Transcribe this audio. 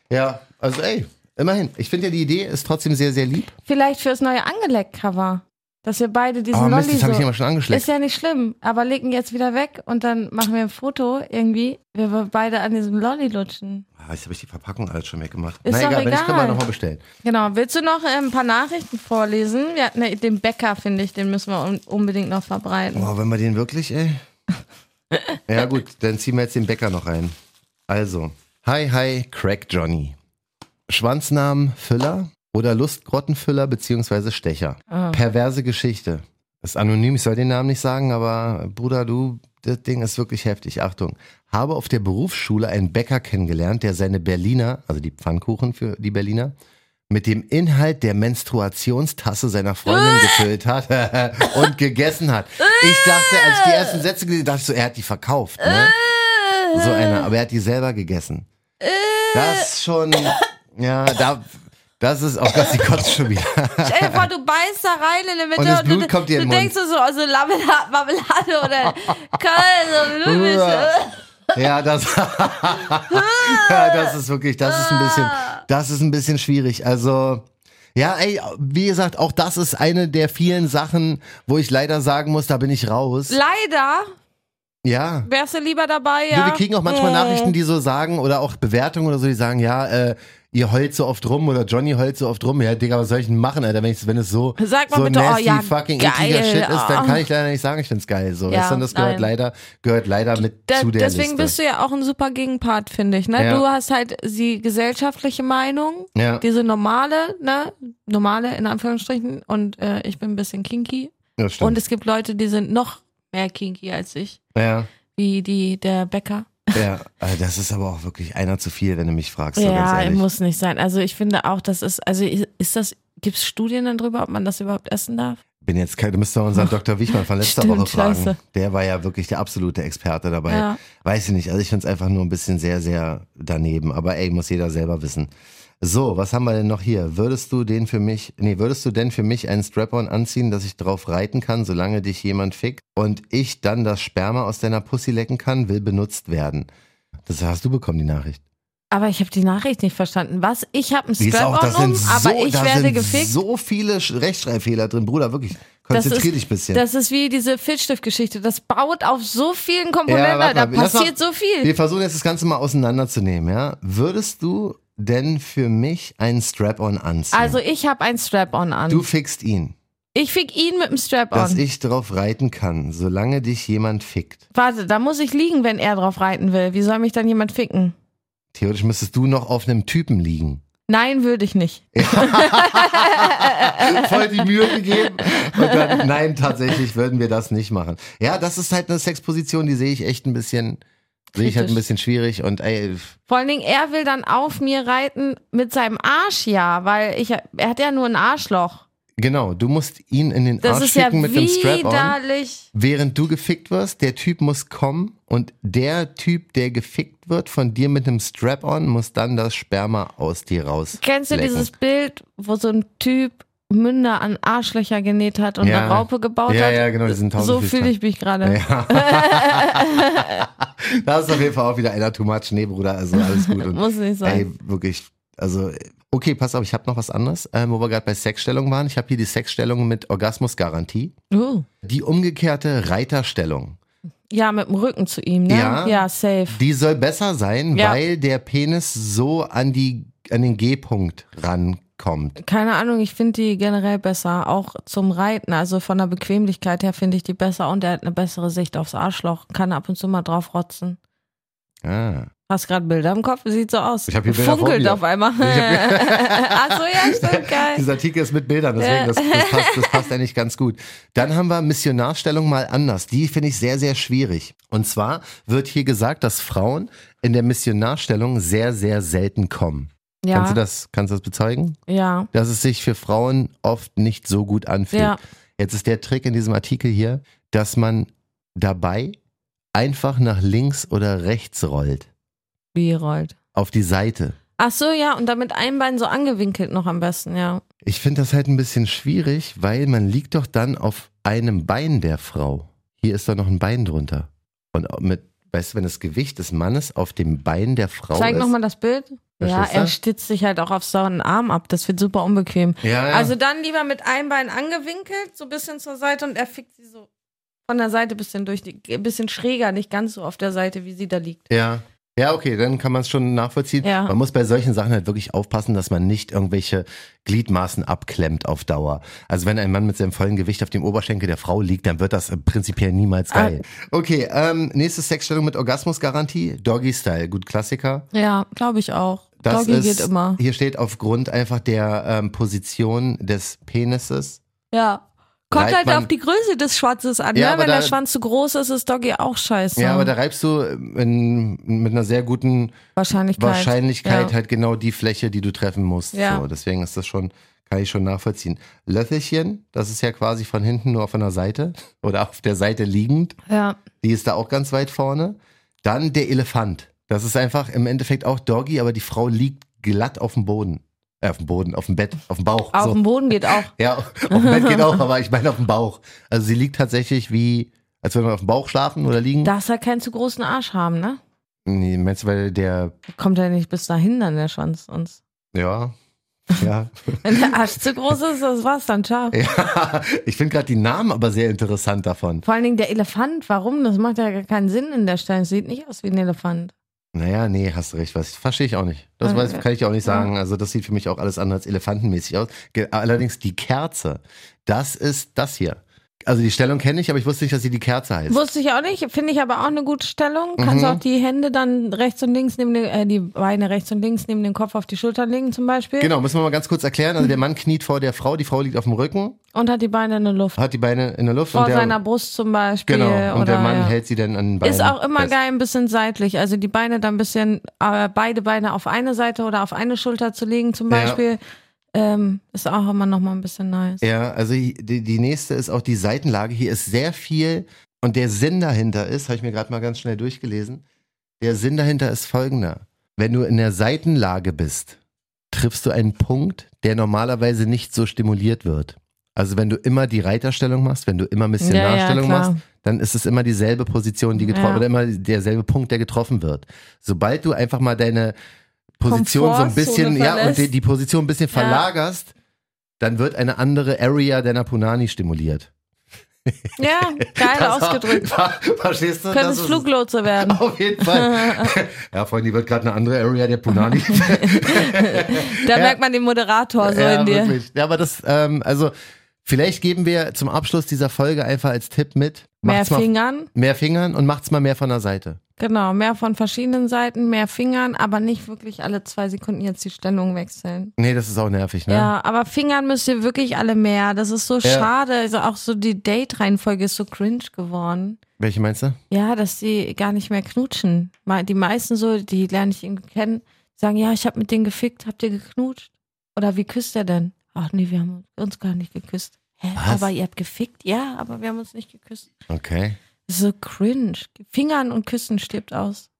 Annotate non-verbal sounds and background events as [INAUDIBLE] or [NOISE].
Ja, also ey, immerhin. Ich finde ja, die Idee ist trotzdem sehr, sehr lieb. Vielleicht fürs neue Angeleckt-Cover. Dass wir beide diesen Aber Ah, Mist, Lolli das habe ich so. immer schon angeschleppt. Ist ja nicht schlimm, aber legen jetzt wieder weg und dann machen wir ein Foto irgendwie, wie wir beide an diesem Lolli lutschen. Ah, jetzt habe ich die Verpackung alles schon weggemacht. Ist Na doch egal, wenn ich egal. kann man nochmal bestellen. Genau. Willst du noch äh, ein paar Nachrichten vorlesen? Wir hatten ja den Bäcker, finde ich, den müssen wir un unbedingt noch verbreiten. Boah, wenn wir den wirklich, ey. ja, gut, dann ziehen wir jetzt den Bäcker noch rein. Also, hi, hi, Crack Johnny. Schwanznamen Füller oder Lustgrottenfüller beziehungsweise Stecher. Perverse Geschichte. Ist anonym, ich soll den Namen nicht sagen, aber Bruder, du, das Ding ist wirklich heftig. Achtung. Habe auf der Berufsschule einen Bäcker kennengelernt, der seine Berliner, also die Pfannkuchen für die Berliner, mit dem Inhalt der Menstruationstasse seiner Freundin gefüllt hat [LAUGHS] und gegessen hat. Ich dachte, als ich die ersten Sätze gelesen habe, dachte ich so, er hat die verkauft, ne? Äh, So einer, aber er hat die selber gegessen. Das schon, ja, da, das ist, auch dass sie kotzt schon wieder. [LAUGHS] Stell dir vor, du beißt da rein in der Mitte Und das Blut du, kommt dir du in den denkst dir so, also Marmelade, Marmelade oder Köln, Ja, das, [LAUGHS] ja, das ist wirklich, das ist ein bisschen, das ist ein bisschen schwierig. Also, ja, ey, wie gesagt, auch das ist eine der vielen Sachen, wo ich leider sagen muss, da bin ich raus. Leider Ja. wärst du lieber dabei, Du, ja. Mhm. wir kriegen auch manchmal Nachrichten, die so sagen, oder auch Bewertungen oder so, die sagen, ja, äh, ihr heult so oft rum oder Johnny heult so oft rum. Ja, Digga, was soll ich denn machen, Alter, wenn, ich, wenn es so, Sag mal so bitte, oh nasty ja, fucking geil, ekliger Shit ist, dann oh. kann ich leider nicht sagen, ich find's geil. So, Ja, weißt du, und das gehört nein. leider, gehört leider mit Da, zu der deswegen Liste. bist du ja auch ein super Gegenpart, finde ich. Ne? Ja. Du hast halt die gesellschaftliche Meinung, ja, diese normale, ne, normale in Anführungsstrichen, und äh, ich bin ein bisschen kinky. das stimmt. Und es gibt Leute, die sind noch mehr kinky als ich, ja, wie die der Bäcker. ja. Also das ist aber auch wirklich einer zu viel, wenn du mich fragst. so ganz ja, ehrlich. muss nicht sein. Also ich finde auch, das ist, also ist das, gibt es Studien dann drüber, ob man das überhaupt essen darf? bin jetzt kein, du müsstest mal unseren Dr. Wichmann von letzter Stimmt, Woche fragen. scheiße. Der war ja wirklich der absolute Experte dabei. Ja. Weiß ich nicht. Also ich finde es einfach nur ein bisschen sehr, sehr daneben. Aber ey, muss jeder selber wissen. So, was haben wir denn noch hier? Würdest du den für mich, nee, würdest du denn für mich einen Strap-on anziehen, dass ich drauf reiten kann, solange dich jemand fickt und ich dann das Sperma aus deiner Pussy lecken kann, will benutzt werden? Das hast du bekommen, die Nachricht. Aber ich habe die Nachricht nicht verstanden. Was? Ich habe einen Die ist auch, Strap-on da sind um, so, aber ich da werde sind gefickt. so viele Sch- Rechtschreibfehler drin, Bruder, wirklich. Konzentrier dich ein bisschen. Das ist wie diese Filzstift-Geschichte. Das baut auf so vielen Ja, Komponenten. warte da mal, lass mal- passiert so viel. Wir versuchen jetzt das Ganze mal auseinanderzunehmen, ja? Würdest du denn für mich einen Strap-on anziehen? Also ich habe ein Strap-on an. du fixst ihn, ich fick ihn mit dem dass Strap-on. ich drauf reiten kann, solange dich jemand fickt. Warte, da muss ich liegen, wenn er drauf reiten will. Wie soll mich dann jemand ficken? Theoretisch müsstest du noch auf einem Typen [LAUGHS] liegen. Nein, würde ich nicht. Voll die Mühe gegeben. Und dann, nein, tatsächlich würden wir das nicht machen. Ja, das ist halt eine Sexposition, die sehe ich echt ein bisschen, sehe ich halt ein Kritisch. bisschen schwierig und ey, Vor allen Dingen, er will dann auf mir reiten mit seinem Arsch, ja, weil ich, er hat ja nur ein Arschloch. genau, du musst ihn in den Das Arsch ist ja schicken mit dem Strap-on. widerlich. Während du gefickt wirst, der Typ muss kommen und der Typ, der gefickt wird von dir mit einem Strap-on, muss dann das Sperma aus dir raus. Kennst du lecken. dieses Bild, wo so ein Typ Münder an Arschlöcher genäht hat und Ja. eine Raupe gebaut Ja, hat? ja, genau, die sind So tausendfüßler. fühle ich mich gerade. Ja. [LAUGHS] das ist auf jeden Fall auch wieder einer too much. Nee, Bruder, also alles gut. Und, [LAUGHS] Muss nicht sein. Ey, wirklich. Also, okay, pass auf, ich habe noch was anderes, ähm, wo wir gerade bei Sexstellung waren. Ich habe hier die Sexstellung mit Orgasmusgarantie. Uh. Die umgekehrte Reiterstellung. Ja, mit dem Rücken zu ihm, ne? Ja. safe. Die soll besser sein, Ja. weil der Penis so an, die, an den G-Punkt rankommt. Keine Ahnung, ich finde die generell besser, auch zum Reiten. Also von der Bequemlichkeit her finde ich die besser und er hat eine bessere Sicht aufs Arschloch, kann ab und zu mal drauf rotzen. Ah. Hast gerade Bilder im Kopf? Sieht so aus. Ich hab hier Bilder vor Funkelt mir. auf einmal. [LAUGHS] Ach so, ja, [LAUGHS] stimmt, geil. Dieser Artikel ist mit Bildern, deswegen, das, das, passt, das passt eigentlich ganz gut. Dann haben wir Missionarstellung mal anders. Die finde ich sehr, sehr schwierig. Und zwar wird hier gesagt, dass Frauen in der Missionarstellung sehr, sehr selten kommen. Kannst, Ja, du das, kannst du das bezeugen? ja, Dass es sich für Frauen oft nicht so gut anfühlt. ja. Jetzt ist der Trick in diesem Artikel hier, dass man dabei einfach nach links oder rechts rollt. Birold. Auf die Seite. Ach so, ja, und damit ein Bein so angewinkelt noch am besten, ja. Ich finde das halt ein bisschen schwierig, weil man liegt doch dann auf einem Bein der Frau. Hier ist doch noch ein Bein drunter. Und auch mit, weißt du, wenn das Gewicht des Mannes auf dem Bein der Frau Zeig ist. nochmal das Bild. Ja, Verstehst du? er stützt sich halt auch auf seinen Arm ab. Das wird super unbequem. Ja, ja. Also dann lieber mit einem Bein angewinkelt, so ein bisschen zur Seite und er fickt sie so von der Seite ein bisschen durch, die, ein bisschen schräger, nicht ganz so auf der Seite, wie sie da liegt. ja. Ja, okay, dann kann man es schon nachvollziehen. Ja. Man muss bei solchen Sachen halt wirklich aufpassen, dass man nicht irgendwelche Gliedmaßen abklemmt auf Dauer. Also wenn ein Mann mit seinem vollen Gewicht auf dem Oberschenkel der Frau liegt, dann wird das äh, prinzipiell niemals Ah. geil. Okay, ähm, nächste Sexstellung mit Orgasmusgarantie. Doggy-Style, gut Klassiker. Ja, glaube ich auch. Das Doggy ist, geht immer. Hier steht aufgrund einfach der ähm, Position des Penises. Ja. Kommt Reibt halt man- auf die Größe des Schwanzes an, Ja, ne? aber Wenn da- der Schwanz zu groß ist, ist Doggy auch scheiße. Ja, aber da reibst du ähm, in, mit einer sehr guten Wahrscheinlichkeit. Wahrscheinlichkeit Ja. halt genau die Fläche, die du treffen musst. Ja. So, deswegen ist das schon, kann ich schon nachvollziehen. Löffelchen, das ist ja quasi von hinten nur auf einer Seite [LAUGHS] oder auf der Seite liegend. Ja. Die ist da auch ganz weit vorne. Dann der Elefant. Das ist einfach im Endeffekt auch Doggy, aber die Frau liegt glatt auf dem Boden. Äh, auf dem Boden, auf dem Bett, auf dem Bauch. Auf so. dem Boden geht auch. Ja, auf dem Bett geht auch, aber ich meine auf dem Bauch. Also sie liegt tatsächlich wie, als würde man auf dem Bauch schlafen oder liegen. Darfst halt keinen zu großen Arsch haben, ne? Nee, meinst du, weil der, Kommt ja nicht bis dahin dann der Schwanz sonst. [LAUGHS] ja, ja. [LAUGHS] Wenn der Arsch zu groß ist, das war's dann, ciao. ja. Ich finde gerade die Namen aber sehr interessant davon. Vor allen Dingen der Elefant, warum? Das macht ja gar keinen Sinn in der Stelle. Es sieht nicht aus wie ein Elefant. Naja, nee, hast du recht, was verstehe ich auch nicht. Das Okay. weiß, kann ich auch nicht sagen. Also das sieht für mich auch alles andere als elefantenmäßig aus. Ge- Allerdings die Kerze, das ist das hier. Also die Stellung kenne ich, aber ich wusste nicht, dass sie die Kerze heißt. Wusste ich auch nicht, finde ich aber auch eine gute Stellung. Kannst Mhm. auch die Hände dann rechts und links neben den, äh, die Beine rechts und links neben den Kopf auf die Schultern legen zum Beispiel. Genau, müssen wir mal ganz kurz erklären. Also der Mann kniet vor der Frau, die Frau liegt auf dem Rücken, Und hat die Beine in der Luft. hat die Beine in der Luft. Vor und der, seiner Brust zum Beispiel. Genau, und oder, der Mann ja. hält sie dann an den Beinen. Ist auch immer fest. geil, ein bisschen seitlich. Also die Beine dann ein bisschen, äh, beide Beine auf eine Seite oder auf eine Schulter zu legen zum Ja. Beispiel. Ähm, ist auch immer nochmal ein bisschen nice. Ja, also die, die nächste ist auch die Seitenlage. Hier ist sehr viel und der Sinn dahinter ist, habe ich mir gerade mal ganz schnell durchgelesen, der Sinn dahinter ist folgender. Wenn du in der Seitenlage bist, triffst du einen Punkt, der normalerweise nicht so stimuliert wird. Also wenn du immer die Reiterstellung machst, wenn du immer Missionarstellung klar. machst, dann ist es immer dieselbe Position, die getroffen Ja. oder immer derselbe Punkt, der getroffen wird. Sobald du einfach mal deine Position so ein bisschen, Komfortzone ja, und verlässt. die, die Position ein bisschen verlagerst, dann wird eine andere Area deiner Punani stimuliert. [LAUGHS] Ja, geil Das war- ausgedrückt. War, verstehst du? Könnte Das es ist- Fluglotse werden. [LAUGHS] Auf jeden Fall. [LAUGHS] ja, Freunde, die wird gerade eine andere Area der Punani. Da merkt man den Moderator [LAUGHS] so ja, in dir. wirklich. Ja, aber das, ähm, also, vielleicht geben wir zum Abschluss dieser Folge einfach als Tipp mit. Mehr Macht's mal Fingern, mehr Fingern und macht's mal mehr von der Seite. genau, mehr von verschiedenen Seiten, mehr Fingern, aber nicht wirklich alle zwei Sekunden jetzt die Stellung wechseln. Nee, das ist auch nervig, ne? Ja, aber Fingern müsst ihr wirklich alle mehr. Das ist so schade. Also auch so die Date-Reihenfolge ist so cringe geworden. Welche meinst du? Ja, dass die gar nicht mehr knutschen. Me- Die meisten so, die lerne ich irgendwie kennen, sagen, ja, ich habe mit denen gefickt, habt ihr geknutscht? Oder wie küsst er denn? Ach nee, wir haben uns gar nicht geküsst. Hä? Was? Aber ihr habt gefickt? Ja, aber wir haben uns nicht geküsst. Okay. Das ist so cringe. Fingern und Küssen stirbt aus.